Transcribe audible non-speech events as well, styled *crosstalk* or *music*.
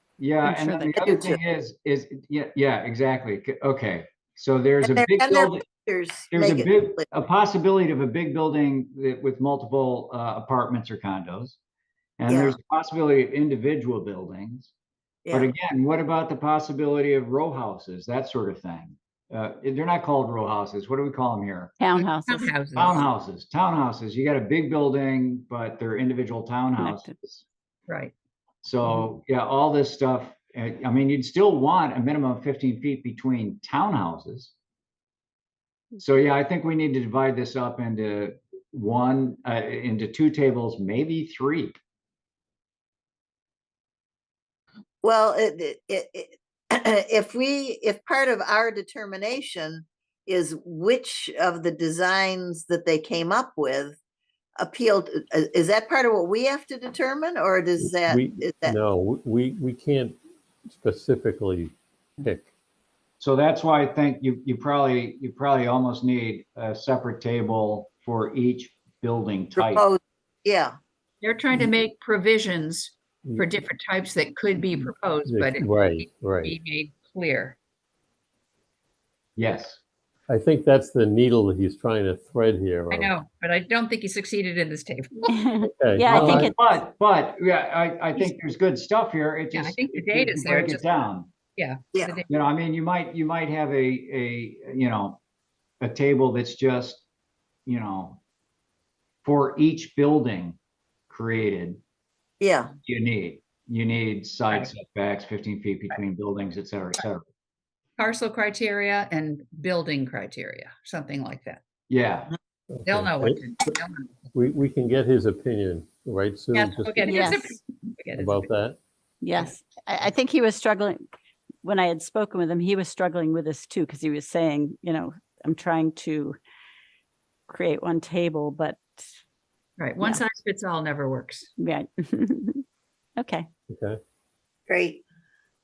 Yeah, I'm and sure then they the could other do thing is, is, yeah, yeah, exactly. C- Okay, so there's a And there- big and there- building, there's. there's a big, a possibility of a big building that with multiple uh, apartments or condos. And Yeah. there's a possibility of individual buildings. But again, what about the possibility of row houses, that sort of thing? Uh, they're not called row houses. What do we call them here? Townhouses. Townhouses, Townhouses, townhouses. You got a big building, but they're individual Connected. townhouses. right. So, yeah, all this stuff, uh, I mean, you'd still want a minimum of fifteen feet between townhouses. So, yeah, I think we need to divide this up into one, uh, into two tables, maybe three. Well, it, it- it, it, *clears throat* if we, if part of our determination is which of the designs that they came up with appealed, i- is that part of what we have to determine, or does that? We- is that- no, we, we can't specifically pick. So that's why I think you, you probably, you probably almost need a separate table for each building type. proposed- Yeah, They're trying Mm-hmm. to make provisions for Mm, different types that could be proposed, the- but it Mm-hmm. Right, be *laughs* right. made clear. Yes, I think that's the needle that he's trying to thread here. I on. know, but I don't think he succeeded in this table. Okay, Yeah, I well, think it- but, but, yeah, I, I think there's good stuff here. It Yeah, I just. think the if you- data's if you there, Break it just- down. yeah. But they- You know, I mean, you might, you might have a, a, you know, a table that's just, you know, for each building created, Yeah, you need, you need Right. side setbacks, fifteen feet between buildings, et cetera, et cetera. Parcel criteria and building criteria, something like that. Yeah, They'll okay. know what to, they'll know. We, we can get his opinion, right, Sue? Yeah, just okay, it's a- Yes. okay, it's a- About that? *laughs* Yes, I, I think he was struggling, when I had spoken with him, he was struggling with this too, because he was saying, you know, I'm trying to create one table, but Right, one yeah. size fits all never works. yeah. *laughs* Okay, Okay. great.